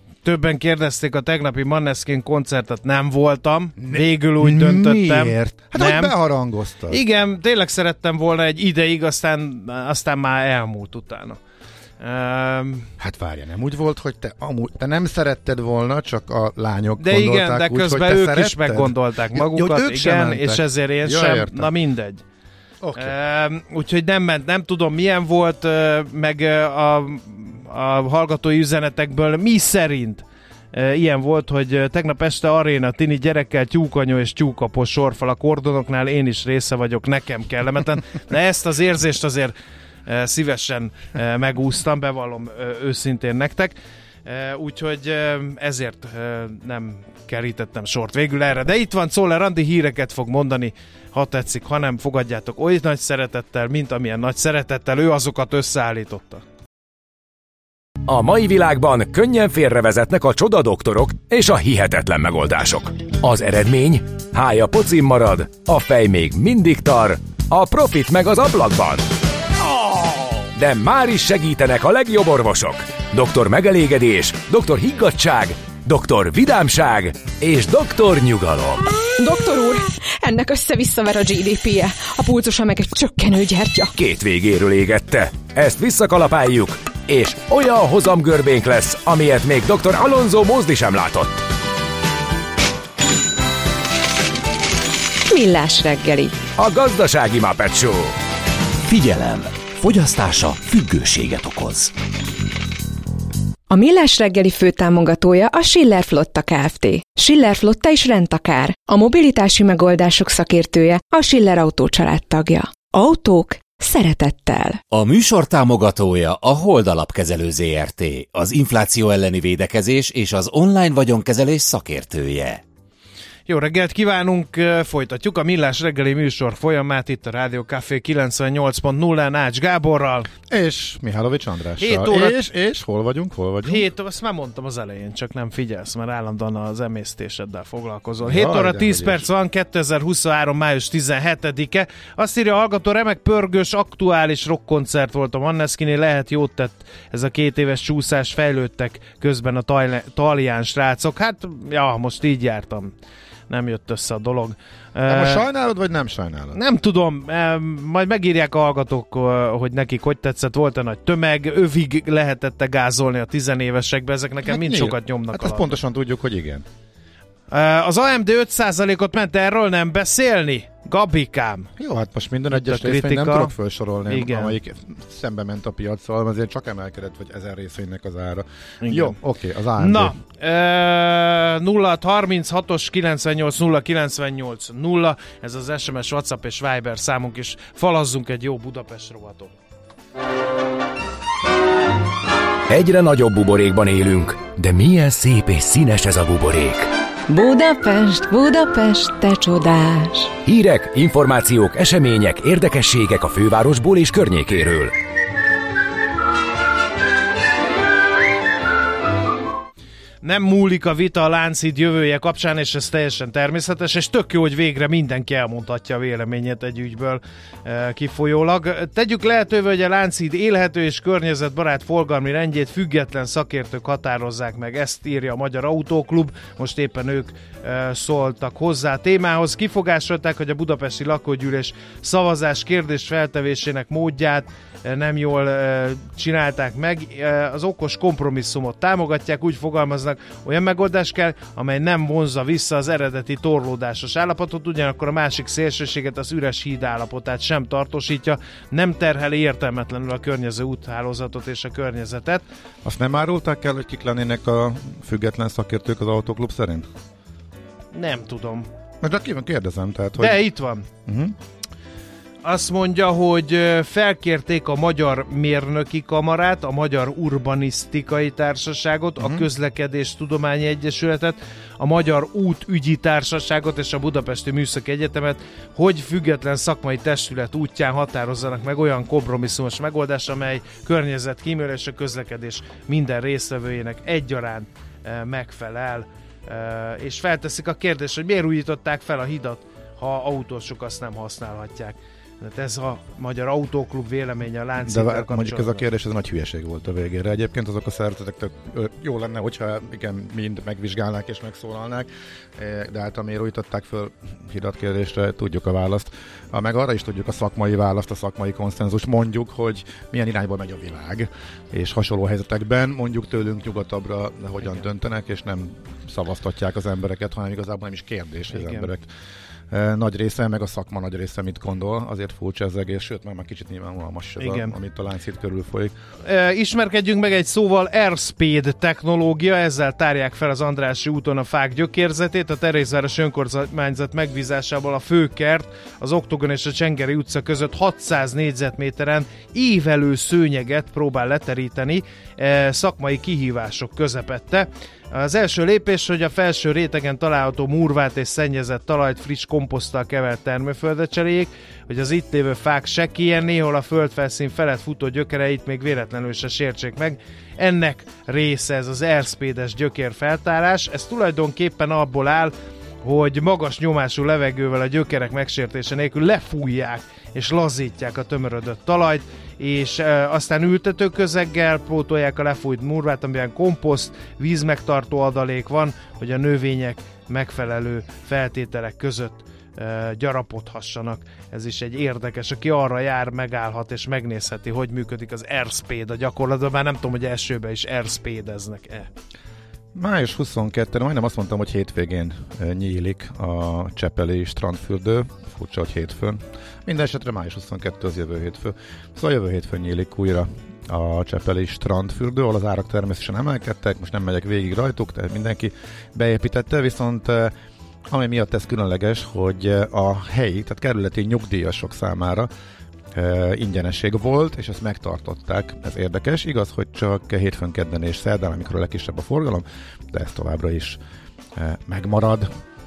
Többen kérdezték a tegnapi Manneskin koncertet, nem voltam. Végül úgy döntöttem. Miért? Hát nem. beharangoztad. Igen, tényleg szerettem volna egy ideig, aztán, aztán már elmúlt utána. Um, hát várja, nem úgy volt, hogy te, amúgy, te nem szeretted volna, csak a lányok de gondolták igen, de úgy, közben hogy ők szeretted? is meggondolták magukat, ja, ők igen, és ezért én ja, sem, értem. na mindegy. Okay. Um, úgyhogy nem ment, nem tudom milyen volt, uh, meg uh, a, a hallgatói üzenetekből mi szerint uh, ilyen volt, hogy tegnap este aréna tini gyerekkel tyúkanyó és tyúkapos sorfal a kordonoknál, én is része vagyok, nekem kellemeten, de ezt az érzést azért szívesen megúsztam, bevallom őszintén nektek. Úgyhogy ezért nem kerítettem sort végül erre. De itt van Czoller Andi híreket fog mondani, ha tetszik, ha nem, fogadjátok oly nagy szeretettel, mint amilyen nagy szeretettel ő azokat összeállította. A mai világban könnyen félrevezetnek a csoda doktorok és a hihetetlen megoldások. Az eredmény? Hája pocim marad, a fej még mindig tar, a profit meg az ablakban. De már is segítenek a legjobb orvosok. Doktor megelégedés, doktor higgadság, doktor vidámság és doktor nyugalom. Doktor úr, ennek össze-visszaver a GDP-je, a pulcosa meg egy csökkenő gyertya. Két végéről égette. Ezt visszakalapáljuk, és olyan hozamgörbénk lesz, amilyet még dr. Alonso Mózdi sem látott. Millás reggeli. A gazdasági Muppet Show. Figyelem! Fogyasztása függőséget okoz. A Millás reggeli főtámogatója a Schiller Flotta Kft. Schiller Flotta is rendtakár. A mobilitási megoldások szakértője a Schiller Autó tagja. Autók szeretettel. A műsor támogatója a Hold Alapkezelő ZRT, az infláció elleni védekezés és az online vagyonkezelés szakértője. Jó reggelt kívánunk, folytatjuk a Millás reggeli műsor folyamát itt a Rádió Café 98.0-án Ács Gáborral. És Mihálovics Andrással. Hét óra- És, és hol vagyunk, hol vagyunk? Hét, azt már mondtam az elején, csak nem figyelsz, mert állandóan az emésztéseddel foglalkozol. Jaj, 7 óra de 10 hogy perc van, 2023. május 17-e. Azt írja a hallgató, remek pörgős, aktuális rockkoncert volt a Manneskiné, lehet jót tett ez a két éves csúszás, fejlődtek közben a tajle- taljáns srácok. Hát, ja, most így jártam. Nem jött össze a dolog. De most sajnálod, vagy nem sajnálod? nem tudom, majd megírják a hallgatók, hogy nekik hogy tetszett, volt-e nagy tömeg, övig lehetette gázolni a tizenévesekbe, ezek nekem mind nyilván. sokat nyomnak Hát ezt alatt. pontosan tudjuk, hogy igen. Az AMD 5%-ot ment erről nem beszélni? Gabikám. Jó, hát most minden Itt egyes a részvény nem tudok felsorolni, Igen. amelyik szembe ment a piacsal, azért csak emelkedett, vagy ezer részvénynek az ára. Igen. Jó, oké, az AMD. Na, e, 0 36-os 98 0 98 0, ez az SMS, WhatsApp és Viber számunk, és falazzunk egy jó Budapest rovatot. Egyre nagyobb buborékban élünk, de milyen szép és színes ez a buborék. Budapest, Budapest, te csodás! Hírek, információk, események, érdekességek a fővárosból és környékéről. Nem múlik a vita a Láncid jövője kapcsán, és ez teljesen természetes, és tök jó, hogy végre mindenki elmondhatja a véleményét egy ügyből e, kifolyólag. Tegyük lehetővé, hogy a Láncid élhető és környezetbarát forgalmi rendjét független szakértők határozzák meg. Ezt írja a Magyar Autóklub, most éppen ők e, szóltak hozzá a témához. Kifogásolták, hogy a budapesti lakógyűlés szavazás kérdés feltevésének módját nem jól csinálták meg. Az okos kompromisszumot támogatják, úgy fogalmaznak. Olyan megoldás kell, amely nem vonza vissza az eredeti torlódásos állapotot, ugyanakkor a másik szélsőséget, az üres híd állapotát sem tartósítja, nem terheli értelmetlenül a környező úthálózatot és a környezetet. Azt nem árulták el, hogy kik lennének a független szakértők az autóklub szerint? Nem tudom. De kérdezem, tehát, hogy... De itt van. Uh-huh azt mondja, hogy felkérték a Magyar Mérnöki Kamarát, a Magyar Urbanisztikai Társaságot, uh-huh. a mhm. Közlekedés Tudományi Egyesületet, a Magyar Útügyi Társaságot és a Budapesti Műszaki Egyetemet, hogy független szakmai testület útján határozzanak meg olyan kompromisszumos megoldás, amely környezetkímélő és a közlekedés minden résztvevőjének egyaránt megfelel. És felteszik a kérdést, hogy miért újították fel a hidat, ha autósok azt nem használhatják. Tehát ez a Magyar Autóklub véleménye a lánc. De mondjuk ez a kérdés, ez nagy hülyeség volt a végére. Egyébként azok a szervezetek tök jó lenne, hogyha igen, mind megvizsgálnák és megszólalnák, de hát amiért újtották föl hidat kérdésre, tudjuk a választ. A, meg arra is tudjuk a szakmai választ, a szakmai konszenzus. Mondjuk, hogy milyen irányba megy a világ, és hasonló helyzetekben mondjuk tőlünk nyugatabbra hogyan igen. döntenek, és nem szavaztatják az embereket, hanem igazából nem is kérdés, hogy az emberek nagy része, meg a szakma nagy része mit gondol, azért furcsa ez egész, sőt, meg már kicsit nyilvánvalmas ez, a, amit a láncít körül folyik. E, ismerkedjünk meg egy szóval Airspeed technológia, ezzel tárják fel az Andrássy úton a fák gyökérzetét, a Terézváros önkormányzat megbízásából a főkert, az Oktogon és a Csengeri utca között 600 négyzetméteren évelő szőnyeget próbál leteríteni e, szakmai kihívások közepette. Az első lépés, hogy a felső rétegen található murvát és szennyezett talajt friss komposzttal kevert termőföldet cseréljék, hogy az itt lévő fák se kijön, néhol a földfelszín felett futó gyökereit még véletlenül se sértsék meg. Ennek része ez az erszpédes gyökérfeltárás. Ez tulajdonképpen abból áll, hogy magas nyomású levegővel a gyökerek megsértése nélkül lefújják és lazítják a tömörödött talajt, és e, aztán ültetőközeggel pótolják a lefújt murvát, amiben komposzt, vízmegtartó adalék van, hogy a növények megfelelő feltételek között e, gyarapodhassanak. Ez is egy érdekes, aki arra jár, megállhat és megnézheti, hogy működik az airspeed a gyakorlatban, már nem tudom, hogy elsőben is airspeedeznek-e. Május 22 majdnem azt mondtam, hogy hétvégén nyílik a Csepeli strandfürdő, furcsa, hogy hétfőn. Minden esetre május 22 az jövő hétfő. Szóval jövő hétfőn nyílik újra a Csepeli strandfürdő, ahol az árak természetesen emelkedtek, most nem megyek végig rajtuk, tehát mindenki beépítette, viszont ami miatt ez különleges, hogy a helyi, tehát kerületi nyugdíjasok számára e, ingyenesség volt, és ezt megtartották. Ez érdekes. Igaz, hogy csak hétfőn, kedden és szerdán, amikor a legkisebb a forgalom, de ez továbbra is e, megmarad